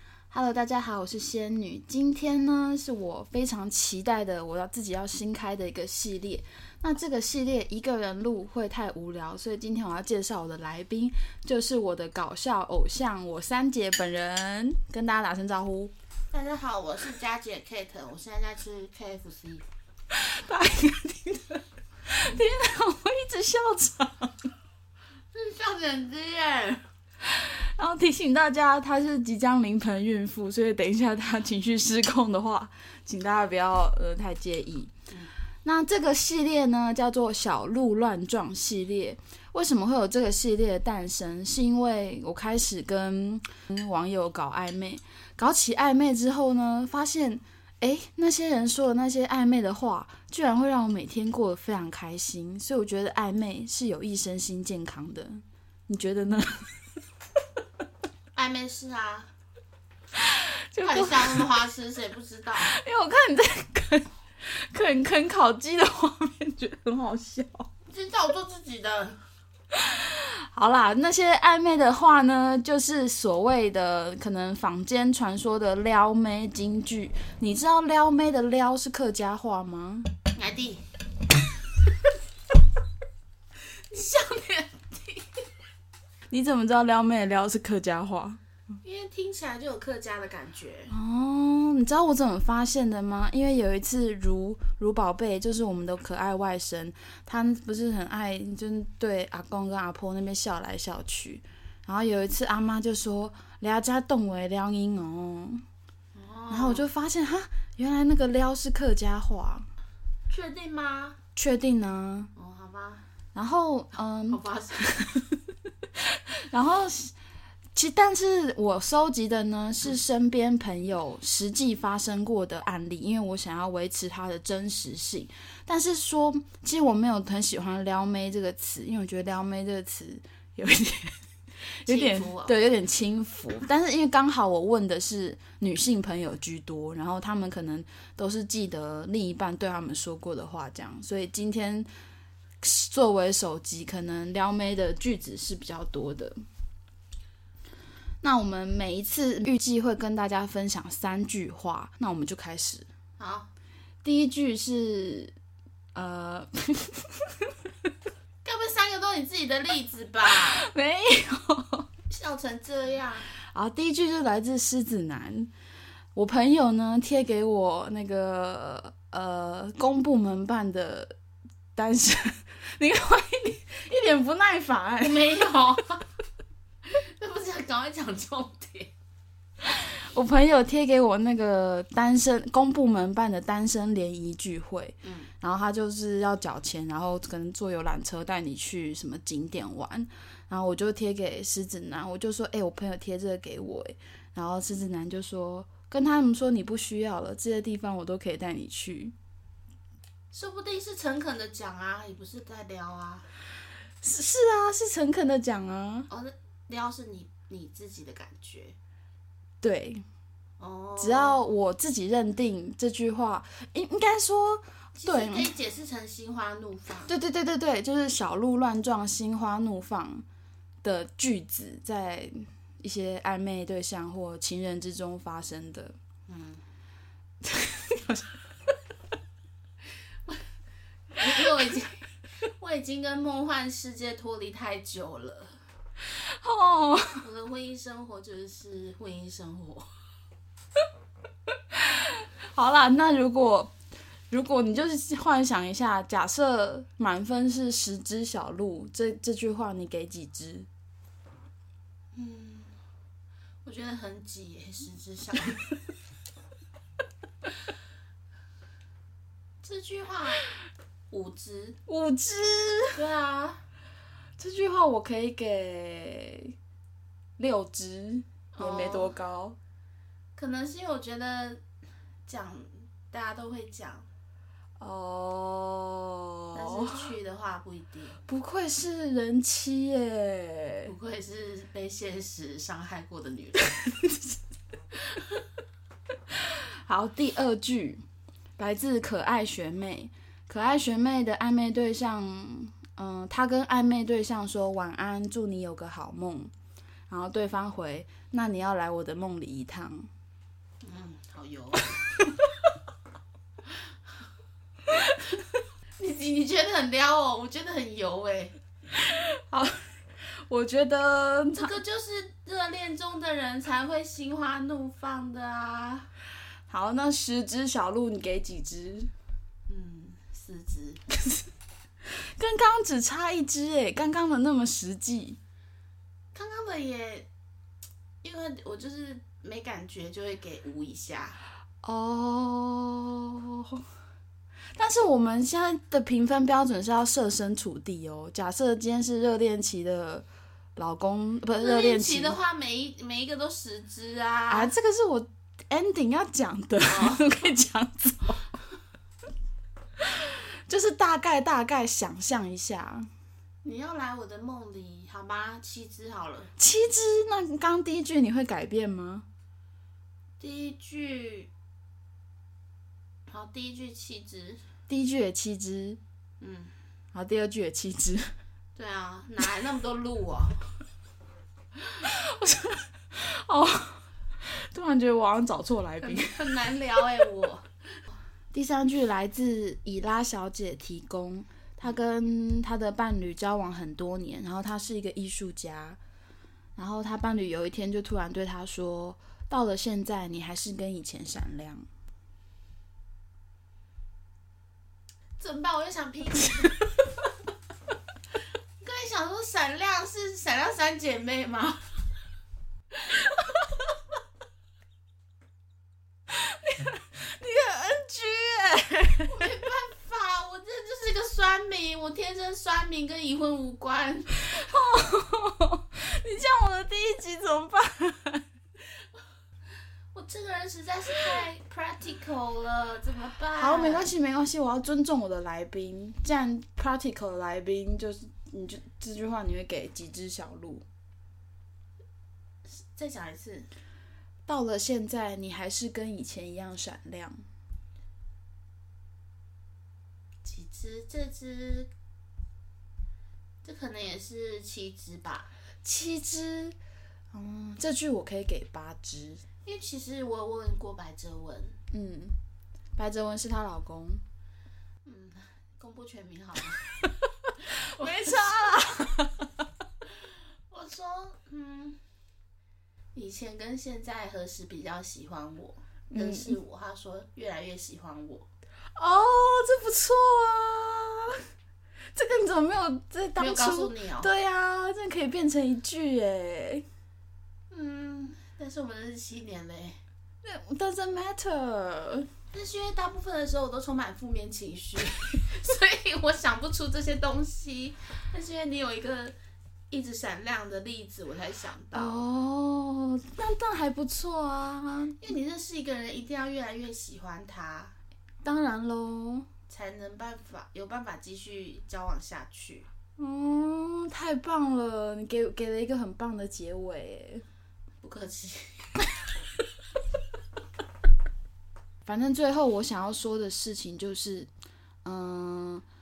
Hello，大家好，我是仙女。今天呢，是我非常期待的，我要自己要新开的一个系列。那这个系列一个人录会太无聊，所以今天我要介绍我的来宾，就是我的搞笑偶像我三姐本人，跟大家打声招呼。大家好，我是佳姐 Kate，我现在在吃 KFC。大家应该 听得，天哪，我一直笑场。这是笑点低耶！ 然后提醒大家，她是即将临盆孕妇，所以等一下她情绪失控的话，请大家不要呃太介意。那这个系列呢，叫做“小鹿乱撞”系列。为什么会有这个系列的诞生？是因为我开始跟嗯网友搞暧昧，搞起暧昧之后呢，发现诶，那些人说的那些暧昧的话，居然会让我每天过得非常开心。所以我觉得暧昧是有益身心健康的。你觉得呢？ 暧昧是啊，就看你笑那么花痴，谁不 知道？因为哎我看你在啃啃啃烤鸡的画面，觉得很好笑。今天叫我做自己的，好啦，那些暧昧的话呢，就是所谓的可能坊间传说的撩妹金句。你知道撩妹的撩是客家话吗？来弟。你笑点，你怎么知道撩妹的撩是客家话？因为听起来就有客家的感觉。哦，你知道我怎么发现的吗？因为有一次如如宝贝，就是我们的可爱外甥，她不是很爱，就是对阿公跟阿婆那边笑来笑去。然后有一次阿妈就说：“俩家动为撩音哦。”然后我就发现哈，原来那个撩是客家话，确定吗？确定啊。哦，好吧，然后嗯好，吧，然后是其但是我收集的呢是身边朋友实际发生过的案例，因为我想要维持它的真实性。但是说，其实我没有很喜欢“撩妹”这个词，因为我觉得“撩妹”这个词有一点。有点轻浮哦对，有点轻浮，但是因为刚好我问的是女性朋友居多，然后他们可能都是记得另一半对他们说过的话，这样，所以今天作为手机，可能撩妹的句子是比较多的。那我们每一次预计会跟大家分享三句话，那我们就开始。好，第一句是，呃，该不会三个都是你自己的例子吧？没笑成这样，啊，第一句就来自狮子男，我朋友呢贴给我那个呃公部门办的单身，你干嘛一脸一脸不耐烦、没有， 那不是要赶快讲重点？我朋友贴给我那个单身公部门办的单身联谊聚会，嗯然后他就是要缴钱，然后可能坐游览车带你去什么景点玩，然后我就贴给狮子男，我就说，哎、我朋友贴这个给我、哎，然后狮子男就说，跟他们说你不需要了，这些地方我都可以带你去，说不定是诚恳的讲啊，也不是在撩啊。是是啊，是诚恳的讲啊，哦，那撩是你你自己的感觉对，哦。只要我自己认定这句话，应应该说其实对可以解释成心花怒放。 对对对对对，就是小鹿乱撞、心花怒放的句子，在一些暧昧对象或情人之中发生的。因为我已经我已经跟梦幻世界脱离太久了，哦，我的婚姻生活就是婚姻生活。好啦，那如果如果你就是幻想一下，假设满分是十只小鹿，这这句话你给几只？我觉得很挤耶，十只小。 这句话五只，五只。对啊，这句话我可以给六只，也没多高。可能是因为我觉得讲大家都会讲，哦，但是去的话不一定。不愧是人妻耶不！愧是被现实伤害过的女人。好，第二句来自可爱学妹，可爱学妹的暧昧呃对象，嗯、她跟暧昧对象说晚安，祝你有个好梦。然后对方回：“那你要来我的梦里一趟。嗯，好油、哦。 你你觉得很撩哦，我觉得很油哎、”我觉得这个就是热恋中的人才会心花怒放的啊。好，那十只小鹿你给几只？嗯，四肢跟刚刚只差一只哎，刚刚的那么实际。刚刚的也，因为我就是没感觉，就会给五以下。哦。但是我们现在的评分标准是要设身处地哦。假设今天是热恋期的老公，不是热恋恋期期的话，每一每一个都十只啊，啊。这个是我 ending 要讲的，我哦 可以讲走。就是大概大概想象一下，你要来我的梦里，好吧，七只好了。七只。那刚刚第一句你会改变吗？第一句，好，第一句七只，第一句也七只，嗯，然后第二句也七只。对啊，哪来那么多鹿哦？ 突然觉得我好像找错来宾。 很难聊哎、我。第三句来自以拉小姐提供，她跟她的伴侣交往很多年，然后她是一个艺术家，然后她伴侣有一天就突然对她说：“到了现在，你还是跟以前闪亮。怎么办？我就想 劈你。刚才想说闪亮是闪亮三姐妹吗？居爸，我这就是个酸民，我天生酸民跟已婚无关。你这样我的第一集怎么办？我这个人实在是太 practical 了，怎么办？好，没关系。系，没关系，我要尊重我的来宾。既然 practical 的来宾就是，你就这句话你会给几只小鹿？再讲一次，到了现在，你还是跟以前一样闪亮。几只？这只，这可能也是七只吧。七只，嗯，这句我可以给八只。因为其实我有问过白哲文，嗯，白哲文是她老公，公布全名好吗？没差。 我说，嗯，以前跟现在何时比较喜欢我？嗯认识我，他说越来越喜欢我。哦，这不错啊，这个你怎么没有在没当有告初诉？你哦。对呀、啊，这可以变成一句哎。嗯，但是我们认识七年嘞，那 Doesn't matter，但是因为大部分的时候我都充满负面情绪， 所以我想不出这些东西。但是因为你有一个一直闪亮的例子，我才想到。哦，那那还不错啊，因为你认识一个人，一定要越来越喜欢他，当然喽。才能办法有办法继续交往下去。哦，太棒了！你给给了一个很棒的结尾哎。不客气。反正最后我想要说的事情就是，嗯，